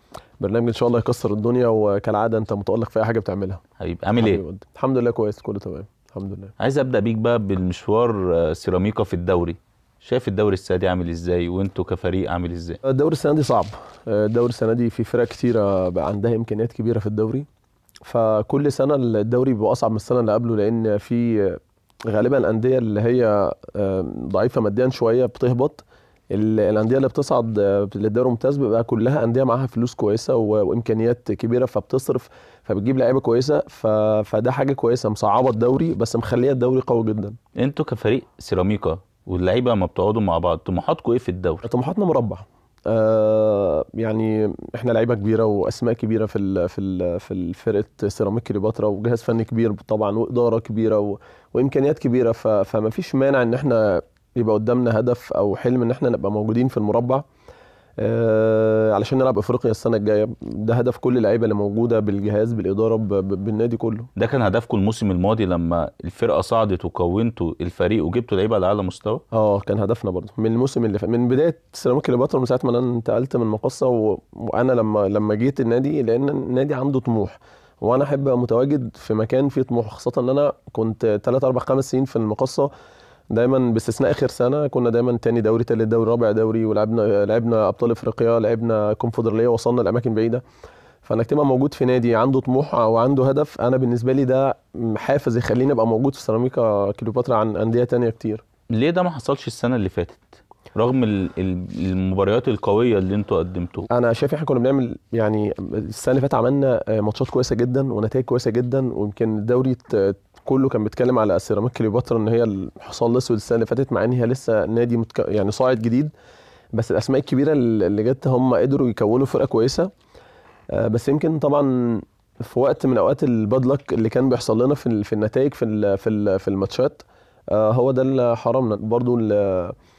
برنامج إن شاء الله يكسر الدنيا وكالعادة أنت متألق في أي حاجة بتعملها. حبيبي عامل إيه؟ بودة. الحمد لله كويس كله تمام. الحمد لله. عايز أبدأ بيك بقى بالمشوار آه، سيراميكا في الدوري. شايف الدوري السنة دي عامل إزاي؟ وأنتوا كفريق عامل إزاي؟ الدوري السنة دي صعب. الدوري السنة دي في فرق كتيرة بقى عندها إمكانيات كبيرة في الدوري. فكل سنة الدوري بيبقى أصعب من السنة اللي قبله لأن في غالبا الأندية اللي هي ضعيفة ماديا شوية بتهبط. ال- الأندية اللي بتصعد آه، للدوري الممتاز بيبقى كلها أندية معاها فلوس كويسة وإمكانيات كبيرة فبتصرف فبتجيب لعيبة كويسة ف... فده حاجة كويسة. مصعبة الدوري بس مخلية الدوري قوي جدا. أنتوا كفريق سيراميكا واللعيبة لما بتقعدوا مع بعض طموحاتكم إيه في الدوري؟ طموحاتنا مربع. آه يعني إحنا لعيبة كبيرة وأسماء كبيرة في ال في ال في الفرقه سيراميك كليوباترا وجهاز فني كبير طبعا وإدارة كبيرة و وإمكانيات كبيرة فما فيش مانع إن إحنا يبقى قدامنا هدف أو حلم إن إحنا نبقى موجودين في المربع. علشان نلعب افريقيا السنة الجاية. ده هدف كل اللعيبة اللي موجودة بالجهاز بالإدارة بالنادي كله. ده كان هدفكم الموسم الماضي لما الفرقة صعدت وكونتوا الفريق وجبتوا لعيبة على أعلى مستوى؟ آه كان هدفنا برضه. من الموسم اللي فات من بداية سيراميكا كليوباترا من ساعة ما أنا انتقلت من مقصة و... وأنا لما لما جيت النادي لأن النادي عنده طموح. وأنا أحب أبقى متواجد في مكان فيه طموح خاصة إن أنا كنت 3 4 5 سنين في المقصة. دايما باستثناء آخر سنة كنا دايما تاني دوري تالت دوري رابع دوري ولعبنا لعبنا أبطال إفريقيا لعبنا كونفدرالية وصلنا لأماكن بعيدة. فانك تبقى موجود في نادي عنده طموح وعنده هدف أنا بالنسبة لي ده حافز يخليني أبقى موجود في سيراميكا كليوباترا عن أندية تانية كتير. ليه ده ما حصلش السنة اللي فاتت؟ رغم ال- ال- المباريات القوية اللي أنتوا قدمتوها. أنا شايف إحنا كنا بنعمل يعني السنة اللي فاتت عملنا ماتشات كويسة جدا ونتائج كويسة جدا ويمكن الدوري كله كان بيتكلم على سيراميك كليوباترا إن هي الحصان الأسود السنة اللي فاتت مع إن هي لسه نادي متك... يعني صاعد جديد بس الأسماء الكبيرة اللي جت هم قدروا يكونوا فرقة كويسة. آه، بس يمكن طبعا في وقت من أوقات الباد اللي كان بيحصل لنا في في النتائج في في في الماتشات آه، هو ده اللي حرمنا. برضو